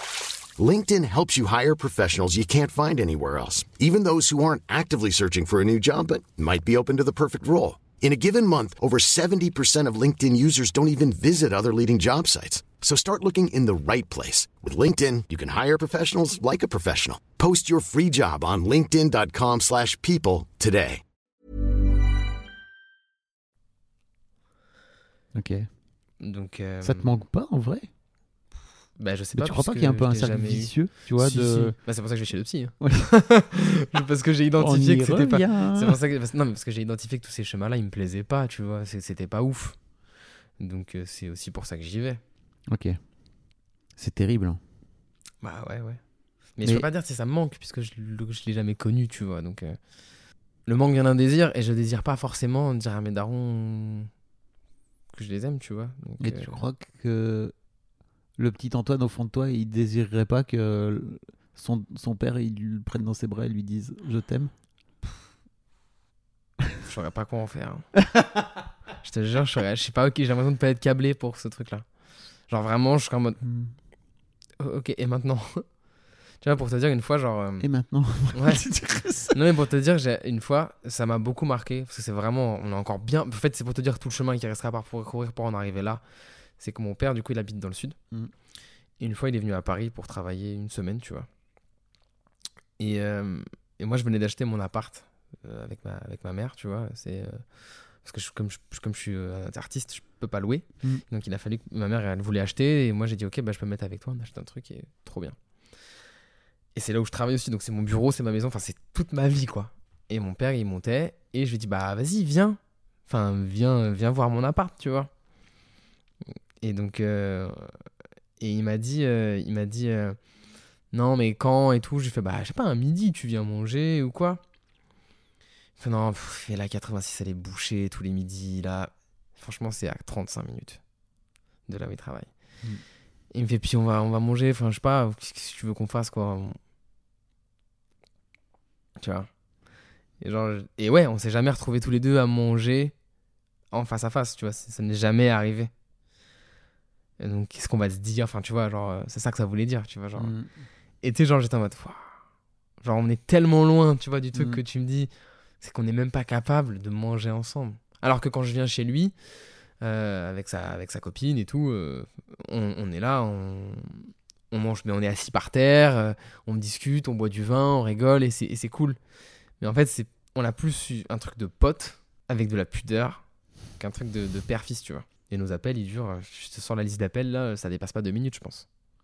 LinkedIn helps you hire professionals you can't find anywhere else, even those who aren't actively searching for a new job but might be open to the perfect role. In a given month, over 70% of LinkedIn users don't even visit other leading job sites. So start looking in the right place. With LinkedIn, you can hire professionals like a professional. Post your free job on linkedin.com/people slash people today. Ok. Donc. euh, Ça te manque pas en vrai? Bah, je sais Mais pas. tu crois pas qu'il y a un peu un je cercle vicieux, tu vois, Si, de... si. Bah, c'est pour ça que je vais chez le psy. hein. Ouais. parce que j'ai identifié que c'était pas. C'est pour ça que non mais parce que j'ai identifié que tous ces chemins-là ils me plaisaient pas, tu vois, c'était pas ouf. Donc euh, c'est aussi pour ça que j'y vais. Ok. C'est terrible. hein. Bah ouais ouais. Mais, je Mais- peux pas dire si ça me manque puisque je, je l'ai jamais connu, tu vois. Donc euh, le manque vient d'un désir et je désire pas forcément dire à mes darons que je les aime, tu vois. Donc, Et euh, tu crois que le petit Antoine au fond de toi, il désirerait pas que son, son père il le prenne dans ses bras et lui dise je t'aime? Je saurais pas quoi en faire. hein. je te jure, je, saurais- je sais pas, ok, j'ai l'impression de pas être câblé pour ce truc-là. Genre vraiment, je serais en mode, Hmm. oh, ok, et maintenant? Tu vois, pour te dire, une fois, genre. euh, Et maintenant ouais. Non, mais pour te dire, une fois, ça m'a beaucoup marqué. Parce que c'est vraiment. On est encore bien. En fait, c'est pour te dire tout le chemin qui restera à parcourir pour en arriver là. C'est que mon père, du coup, il habite dans le sud. Mm. Et une fois, il est venu à Paris pour travailler une semaine, tu vois. Et, euh, et moi, je venais d'acheter mon appart euh, avec, ma, avec ma mère, tu vois. C'est. euh, parce que je- comme, je, comme je suis artiste, je peux pas louer. Mm. Donc il a fallu que ma mère, elle voulait acheter. Et moi, j'ai dit, ok, bah, je peux me mettre avec toi. On achète un truc et trop bien. Et c'est là où je travaille aussi. Donc c'est mon bureau, c'est ma maison. Enfin, c'est toute ma vie, quoi. Et mon père, il montait. Et je lui dis, bah vas-y, viens. Enfin, viens, viens voir mon appart, tu vois. Et donc, euh, et il m'a dit, euh, il m'a dit, euh, non, mais quand et tout. Je lui fais, bah, je sais pas, un midi, tu viens manger ou quoi. Il fait, non, pff, et la 86, elle est bouchée tous les midis. Là, franchement, c'est à 35 minutes de là où il travaille. Mm. Il me fait, puis on va, on va manger. Enfin, je sais pas, qu'est-ce que tu veux qu'on fasse, quoi. Tu vois. Et, genre, et ouais, on s'est jamais retrouvés tous les deux à manger en face à face, tu vois. Ça ça n'est jamais arrivé. Et donc, qu'est-ce qu'on va se dire? Enfin, tu vois, genre, euh, c'est ça que ça voulait dire, tu vois. Genre. Hmm. Et tu sais, genre, j'étais en mode, genre, on est tellement loin, tu vois, du truc Mhm. que tu me dis, c'est qu'on n'est même pas capable de manger ensemble. Alors que quand je viens chez lui, euh, avec, sa, avec sa copine et tout, euh, on, on est là, on, on mange, mais on est assis par terre, euh, on discute, on boit du vin, on rigole et c'est cool. Mais en fait, c'est on a plus eu un truc de pote avec de la pudeur qu'un truc de, de père-fils, tu vois. Et nos appels, ils durent, euh, je te sors la liste d'appels là, ça dépasse pas deux minutes, je pense.